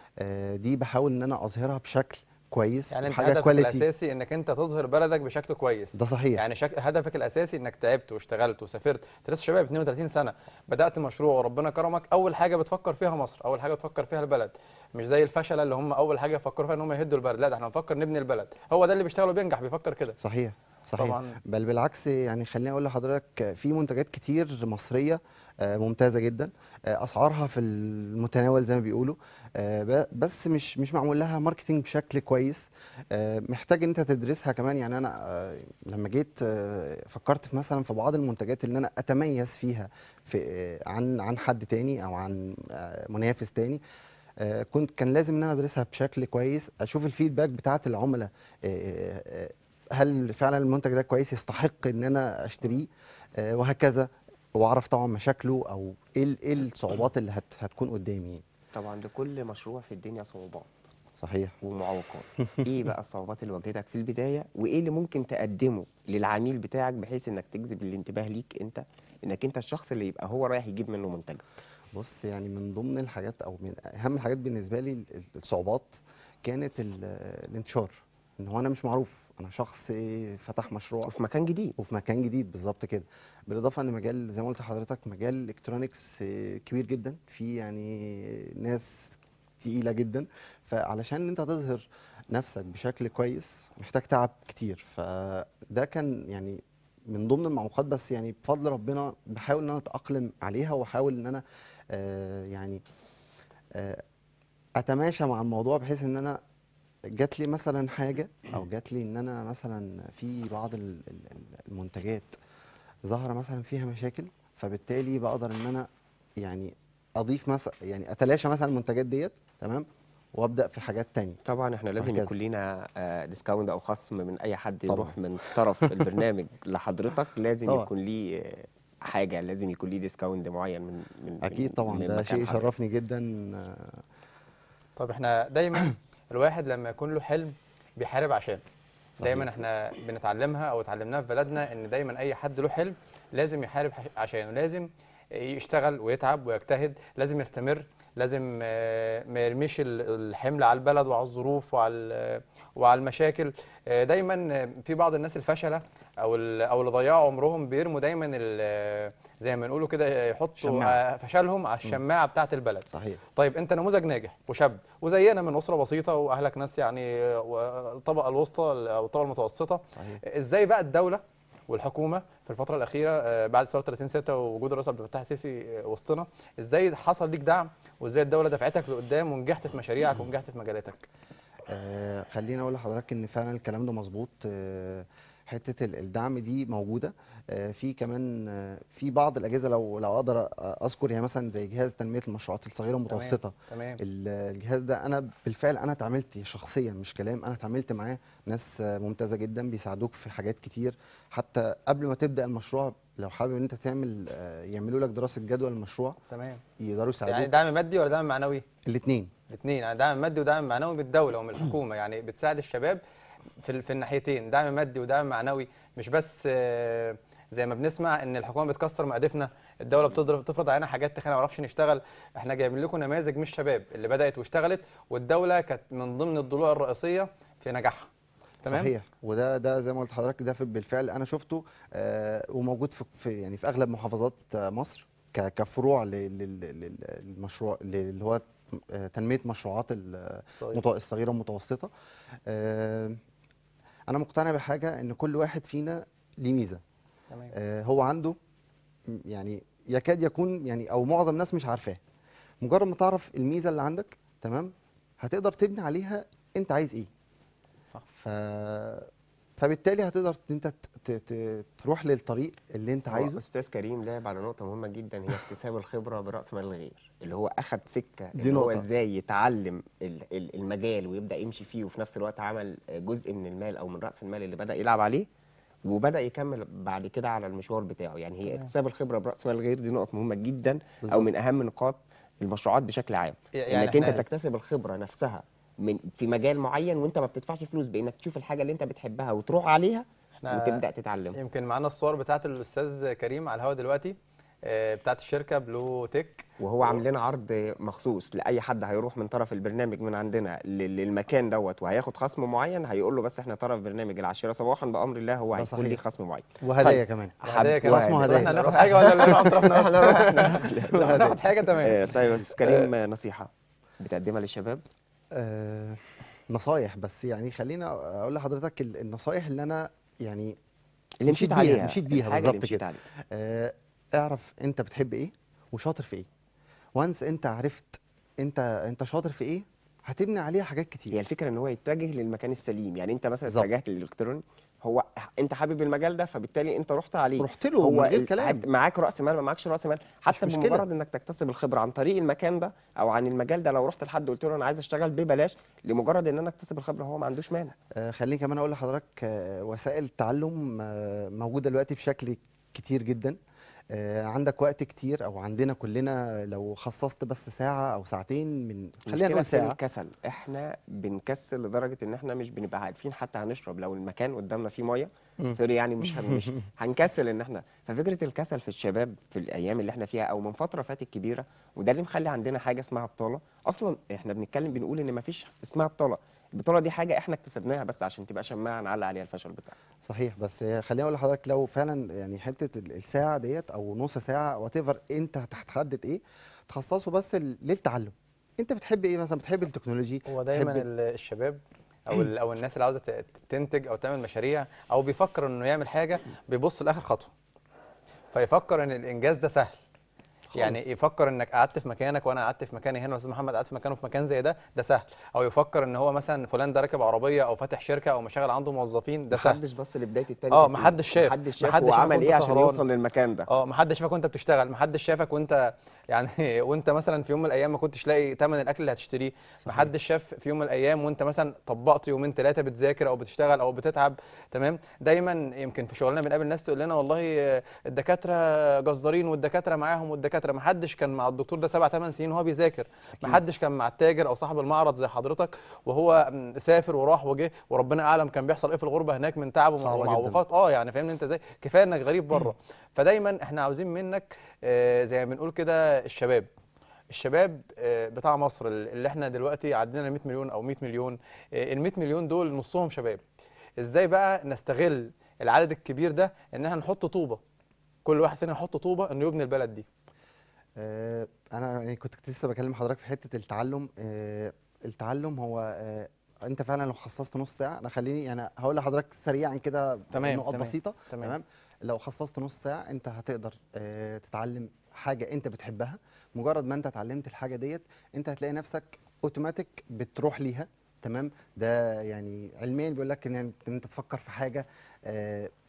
آه، دي بحاول إن أنا أظهرها بشكل كويس يعني انت وحاجه هدفك كواليتي الأساسي إنك أنت تظهر بلدك بشكل كويس. ده صحيح. يعني شك... هدفك الأساسي إنك تعبت واشتغلت وسافرت. أنت لسه شباب 32 سنة. بدأت مشروع وربنا كرمك. أول حاجة بتفكر فيها مصر أول حاجة بتفكر فيها البلد. مش زي الفشلة اللي هم أول حاجة يفكروا فيها إن هم يهدوا البلد. لا ده إحنا بنفكر نبني البلد. هو ده اللي بيشتغل وبينجح بيفكر كده. صحيح. صحيح. طبعاً. بل بالعكس يعني خليني أقول لحضرتك في منتجات كتير مصرية آه، ممتازة جدا. آه، أسعارها في المتناول زي ما بيقولوا. آه، بس مش مش معمول لها ماركتنج بشكل كويس. محتاج إن أنت تدرسها كمان. يعني أنا لما جيت فكرت في مثلا في بعض المنتجات اللي أنا أتميز فيها في عن عن حد تاني أو عن منافس تاني كنت كان لازم إن أنا أدرسها بشكل كويس أشوف الفيدباك بتاعة العملاء هل فعلا المنتج ده كويس يستحق إن أنا أشتريه؟ آه، وهكذا. وأعرف طبعا مشاكله أو إيه إيه الصعوبات اللي هت هتكون قدامي. طبعا لكل مشروع في الدنيا صعوبات. صحيح. ومعوقات. إيه بقى الصعوبات اللي واجهتك في البداية؟ وإيه اللي ممكن تقدمه للعميل بتاعك بحيث إنك تجذب الانتباه ليك أنت؟ إنك أنت الشخص اللي يبقى هو رايح يجيب منه منتجك. بص يعني من ضمن الحاجات أو من أهم الحاجات بالنسبة لي ال- الصعوبات كانت ال- الانتشار. إن هو أنا مش معروف. أنا شخص فتح مشروع. وفي مكان جديد. وفي مكان جديد بالظبط كده. بالإضافة إن مجال زي ما قلت لحضرتك مجال الإلكترونيكس آه، كبير جدا. في يعني ناس تقيلة جدا. فعلشان أنت تظهر نفسك بشكل كويس محتاج تعب كتير. فده كان يعني من ضمن المعوقات بس يعني بفضل ربنا بحاول إن أنا أتأقلم عليها وأحاول إن أنا آه يعني آه أتماشى مع الموضوع بحيث إن أنا جات لي مثلا حاجة أو جات لي إن أنا مثلا في بعض ال- ال- ال- المنتجات ظاهرة مثلا فيها مشاكل فبالتالي بقدر إن أنا يعني أضيف مثلا يعني أتلاشى مثلا المنتجات ديت تمام وأبدأ في حاجات تانية طبعا إحنا لازم. يكون لينا آه، ديسكاونت أو خصم من أي حد طبعاً. يروح من طرف البرنامج لحضرتك لازم طبعاً. يكون ليه آه، حاجة لازم يكون ليه ديسكاونت معين من من أكيد طبعا من ده شيء. يشرفني جدا آه، طب إحنا دايما الواحد لما يكون له حلم بيحارب عشان دايما إحنا بنتعلمها أو اتعلمناها في بلدنا إن دايما أي حد له حلم لازم يحارب عشانه. لازم يشتغل ويتعب ويجتهد لازم يستمر لازم آه، ما يرميش ال- الحمل على البلد وعلى الظروف وعلى وعلى المشاكل. آه، دايما في بعض الناس الفشلة أو أو اللي ضيعوا عمرهم بيرموا دايما زي ما نقولوا كده يحطوا. آه، فشلهم على الشماعة بتاعه البلد. صحيح. طيب انت نموذج ناجح وشاب وزينا من أسرة بسيطة وأهلك ناس يعني الطبقة الوسطى أو الطبقة المتوسطة. صحيح. إزاي بقى الدولة والحكومة في الفترة الأخيرة آه، بعد ثورة 30 6 ووجود الرئيس عبد الفتاح السيسي آه، وسطنا إزاي حصل ليك دعم وازاي الدولة دفعتك لقدام ونجحت في مشاريعك ونجحت في مجالاتك؟ آه، خليني أقول لحضرتك إن فعلا الكلام ده مظبوط. آه، حتة ال- الدعم دي موجودة. آه، في كمان آه، في بعض الأجهزة لو لو أقدر أذكر يعني مثلا زي جهاز تنمية المشروعات الصغيرة والمتوسطه تمام. ال- الجهاز ده أنا بالفعل أنا اتعاملت شخصيا مش كلام أنا اتعاملت معاه ناس ممتازة جدا بيساعدوك في حاجات كتير. حتى قبل ما تبدأ المشروع لو حابب إن أنت تعمل آه، يعملوا لك دراسة جدوى المشروع تمام. يقدروا يعني يساعدوك. دعم مادي ولا دعم معنوي؟ الاثنين الاثنين يعني دعم مادي ودعم معنوي من الدولة ومن الحكومة. يعني بتساعد الشباب في في الناحيتين دعم مادي ودعم معنوي. مش بس آه، زي ما بنسمع إن الحكومة بتكسر مقادفنا الدولة بتضرب بتفرض علينا حاجات تخلينا ما نعرفش نشتغل. إحنا جايبين لكم نماذج من الشباب اللي بدأت واشتغلت والدولة كانت من ضمن الضلوع الرئيسية في نجاحها. تمام؟ صحيح. وده ده زي ما قلت لحضرتك ده بالفعل أنا شفته آه وموجود في, يعني في أغلب محافظات مصر كفروع لل- لل- لل- للمشروع اللي هو تنمية مشروعات الصغيرة والمتوسطة. آه أنا مقتنع بحاجة إن كل واحد فينا ليه ميزة. تمام. آه هو عنده يعني يكاد يكون يعني أو معظم الناس مش عارفاه. مجرد ما تعرف الميزة اللي عندك تمام هتقدر تبني عليها أنت عايز إيه. صح. ف فبالتالي هتقدر أنت تروح للطريق اللي أنت عايزه أستاذ كريم لعب على نقطة مهمة جدا هي اكتساب الخبرة برأس مال الغير اللي هو أخد سكة دي اللي هو. إزاي يتعلم ال- ال- المجال ويبدأ يمشي فيه وفي نفس الوقت عمل جزء من المال أو من رأس المال اللي بدأ يلعب عليه وبدأ يكمل بعد كده على المشوار بتاعه يعني هي. اكتساب الخبرة برأس مال الغير دي نقطه مهمة جدا أو بالظبط. من أهم نقاط المشروعات بشكل عام يعني إنك أنت تكتسب الخبرة نفسها من في مجال معين وانت ما بتدفعش فلوس بانك تشوف الحاجة اللي انت بتحبها وتروح عليها إحنا وتبدأ تتعلم. يمكن معانا الصور بتاعت الأستاذ كريم على الهواء دلوقتي آه، بتاعت الشركة بلو تك وهو عامل لنا عرض مخصوص لأي حد هيروح من طرف البرنامج من عندنا لل- للمكان دوت وهياخد خصم معين هيقول له بس إحنا طرف برنامج العشره صباحا بأمر الله هو هيكون ليه صحيح. خصم معين. وهدايا طيب. كمان. هدايا حب- كمان. خصم وهدايا. هدايا. إحنا هناخد حاجة ولا هناخد حاجة تمام. آه، طيب يا أستاذ كريم آه، نصيحة بتقدمها للشباب. آه نصايح بس يعني خلينا أقول لحضرتك ال- النصايح اللي أنا يعني اللي مشيت عليها مشيت بيها بالظبط كده. آه، اعرف انت بتحب إيه وشاطر في إيه وانس انت عرفت انت انت شاطر في إيه هتبني عليها حاجات هي كتير الفكرة إن هو يتجه للمكان السليم يعني أنت مثلا. اتجهت للإلكتروني هو انت حابب المجال ده فبالتالي انت رحت عليه رحت له من غير كلام. معاك رأس مال ما معكش رأس مال حتى مشكلة. بمجرد انك تكتسب الخبرة عن طريق المكان ده أو عن المجال ده لو رحت لحد قلت له أنا عايز أشتغل ببلاش لمجرد إن أنا اكتسب الخبرة هو ما عندوش مانع آه، خليني كمان أقول لحضرتك آه، وسائل التعلم آه، موجودة دلوقتي بشكل كتير جدا عندك وقت كتير أو عندنا كلنا لو خصصت بس ساعة أو ساعتين من خلينا نقول ساعة. الكسل إحنا بنكسل لدرجة إن إحنا مش بنبقى عارفين حتى هنشرب. لو المكان قدامنا فيه مية. سوري يعني مش مش هنكسل إن إحنا. ففكرة الكسل في الشباب في الأيام اللي إحنا فيها أو من فترة فاتت كبيرة وده اللي مخلي عندنا حاجة اسمها بطالة. أصلا إحنا بنتكلم بنقول إن مفيش اسمها بطالة. البطاله دي حاجة إحنا اكتسبناها بس عشان تبقى شماعة نعلق عليها الفشل بتاعنا صحيح بس خليني أقول لحضرتك لو فعلا يعني حتة ال- الساعة ديت أو نص ساعة وات ايفر أنت هتحدد إيه تخصصه بس للتعلم. أنت بتحب إيه مثلا؟ بتحب التكنولوجي؟ هو دايما الشباب أو ال- أو الناس اللي عاوزة تنتج أو تعمل مشاريع أو بيفكر إنه يعمل حاجة بيبص لآخر خطوة. فيفكر إن الإنجاز ده سهل. يعني يفكر إنك قعدت في مكانك وأنا قعدت في مكاني هنا والاستاذ محمد قعد في مكانه في مكان زي ده ده سهل. أو يفكر إن هو مثلا فلان ده راكب عربية أو فاتح شركة أو مشغل عنده موظفين ده سهل. محدش بص لبداية التاني آه، إيه. محدش شاف. محدش شاف محدش هو شافك عمل وأنت إيه عشان. يوصل للمكان ده. آه محدش شافك وأنت بتشتغل. محدش شافك وأنت يعني وأنت مثلا في يوم من الأيام ما كنتش لاقي ثمن الأكل اللي هتشتريه. محدش شاف في يوم من الأيام وأنت مثلا طبقت يومين ثلاثة بتذاكر أو بتشتغل أو بتتعب. تمام؟ دايما يمكن في شغلنا بنقابل ناس تقول لنا والله الدكاترة جزارين والدكاترة معاهم والدكاترة ما حدش كان مع الدكتور ده سبع ثمان سنين وهو بيذاكر. ما حدش كان مع التاجر أو صاحب المعرض زي حضرتك وهو سافر وراح وجه وربنا أعلم كان بيحصل إيه في الغربة هناك من تعب. ومعوقات. آه يعني فاهمني أنت إزاي؟ كفاية إنك غريب بره. فدايما إحنا عاوزين منك آه، زي ما بنقول كده الشباب. الشباب آه، بتاع مصر اللي إحنا دلوقتي عدينا 100 مليون أو 100 مليون ال 100 مليون دول نصهم شباب. إزاي بقى نستغل العدد الكبير ده إن إحنا نحط طوبة؟ كل واحد فينا يحط طوبة إنه يبني البلد دي. آه، أنا يعني كنت لسه بكلم حضرتك في حتة التعلم. آه، التعلم هو آه، أنت فعلا لو خصصت نص ساعة أنا خليني يعني هقول لحضرتك سريعا كده تمام، نقط تمام، بسيطة. تمام. تمام؟ لو خصصت نص ساعة أنت هتقدر آه، تتعلم حاجة أنت بتحبها. مجرد ما أنت اتعلمت الحاجة ديت أنت هتلاقي نفسك اوتوماتيك بتروح ليها. تمام؟ ده يعني علميا بيقول لك إن إن أنت تفكر في حاجة آه،